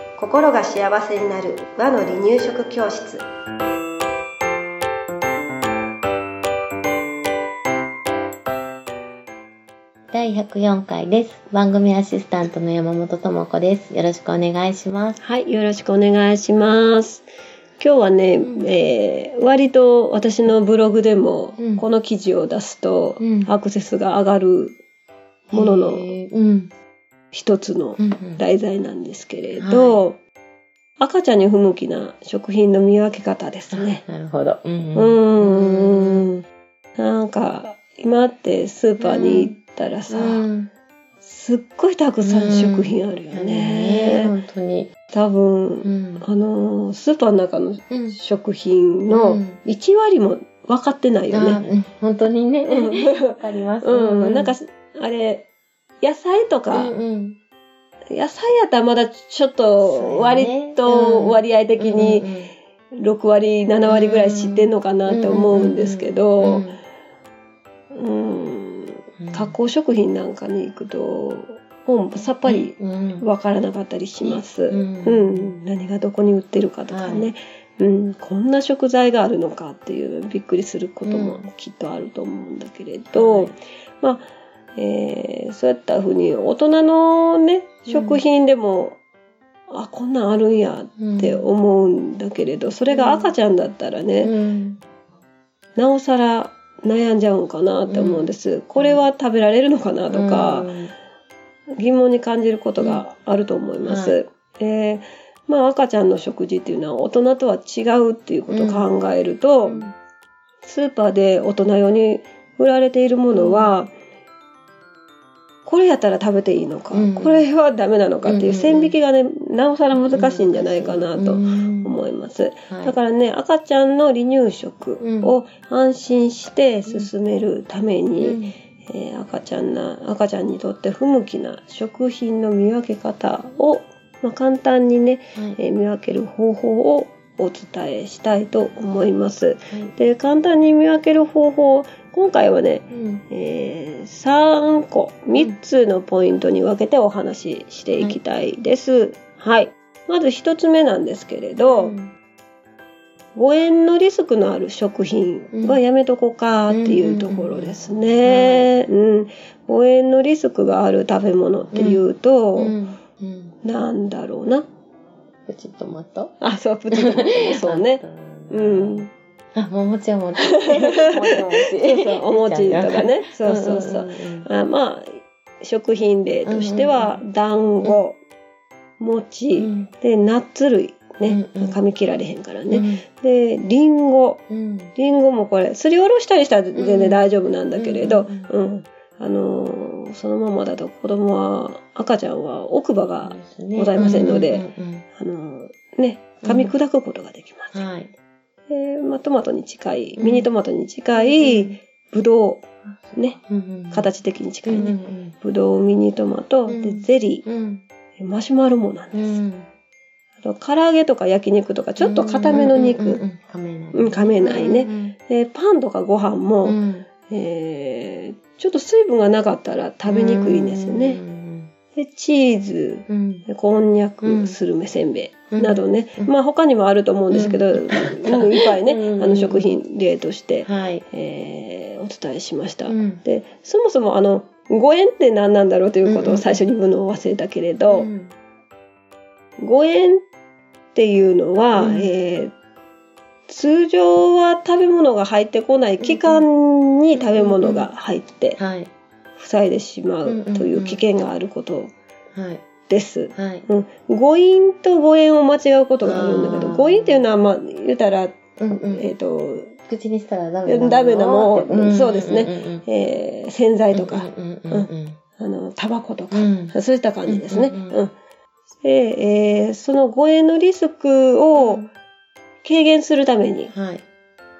心が幸せになる和の離乳食教室第104回です。番組アシスタントの山本智子です。よろしくお願いします。はいよろしくお願いします今日はね、うんえー割と私のブログでもうんこの記事を出すとうんアクセスが上がるものの。一つの題材なんですけれど、赤ちゃんに不向きな食品の見分け方ですね。なるほど。うんうーん。なんか、今ってスーパーに行ったらさ、うんすっごいたくさん食品あるよねね。本当に。多分、うん。あの、スーパーの中のうん。食品うのん。1割も分かってないよね。あうん。本当にね。うん。わかります。うん。なんか、あれ、野菜とうか、んうん。野菜やったらまだちょっと割と割合的に6割7割ぐらい知ってんのかなって思うんですけどうん。加工食品なんかに行くともうさっぱりわからなかったりします。うん。うん、何がどこに売ってるかとかね、うん、こんな食材があるのかっていうびっくりすることもきっとあると思うんだけれど、はい。まあ、えーそうやったふうに大人のね食品でも、あこんなんあるんやって思うんだけれどそれが赤ちゃんだったらね、うん。なおさら悩んじゃうんかなって思うんです、これは食べられるのかなとか、うん疑問に感じることがあると思います。でまあ赤ちゃんの食事っていうのは大人とは違うっていうことを考えると、スーパーで大人用に売られているものは、これやったら食べていいのか、うん。これはダメなのかっていううん線引きがね、なおさら難しいんじゃないかなと思います。だからね、赤ちゃんの離乳食を安心して進めるために、えー赤ちゃんな赤ちゃんにとって不向きな食品の見分け方を、まあ、簡単にね、えー見分ける方法をお伝えしたいと思います。で簡単に見分ける方法今回はね、えー3個3つのポイントに分けてお話ししていきたいです。はい、まず1つ目なんですけれど、誤嚥のリスクのある食品はやめとこうかっていうところですね。うん。誤嚥のリスクがある食べ物っていうと、なんだろうな。プチトマト？あ、そう、プチトマトもそうね。うん。あ、ももちお餅。もちお餅。そうそう、お餅とかね。そうそうそう。あまあ、食品例としては、団子、餅、で、ナッツ類。ね、うんうん噛み切られへんからね。ね。で、リンゴ。うん。リンゴもこれ、すりおろしたりしたら全然大丈夫なんだけれど、うんうん。あのーそのままだと子供は、赤ちゃんは奥歯が、ございませんのであのーね、噛み砕くことができます。はい。で、まあ、トマトに近い、ミニトマトに近い、ぶどう、ね、形的に近いね。ぶどう、ミニトマト、で、ゼリうん。ー、マシュマロもなんうです。唐揚げとか焼肉とか、ちょっと固めの肉、噛めない。うん噛めないね。で、パンとかご飯も、うん。えーちょっと水分がなかったら食べにくいんですよね。で、チーズ、うん。でこんにゃうく、んスルメせんべうんいなどね、うんまあ他にもあると思うんですけど、ううんいっぱいね、うんあの食品例として、はい。えーお伝えしました。うんで、そもそもあの、誤嚥って何なんだろうということを最初に言うのを忘れたけれど、うん誤嚥っていうのは、うん。えー通常は食べ物が入ってこない期間に食べ物が入ってはい。塞いでしまうという危険があることはい。です。はい。うん、誤飲と誤嚥を間違うことがあるんだけど誤飲っていうのはまあ言うたら、うんうん。えっ、と、口にしたらダメなものダメなものんそうですね。んうんえー洗剤とか、うんうんうんあのタバコとか、うん。そういった感じですね。うんでえーその誤嚥のリスクを軽減するために、はい。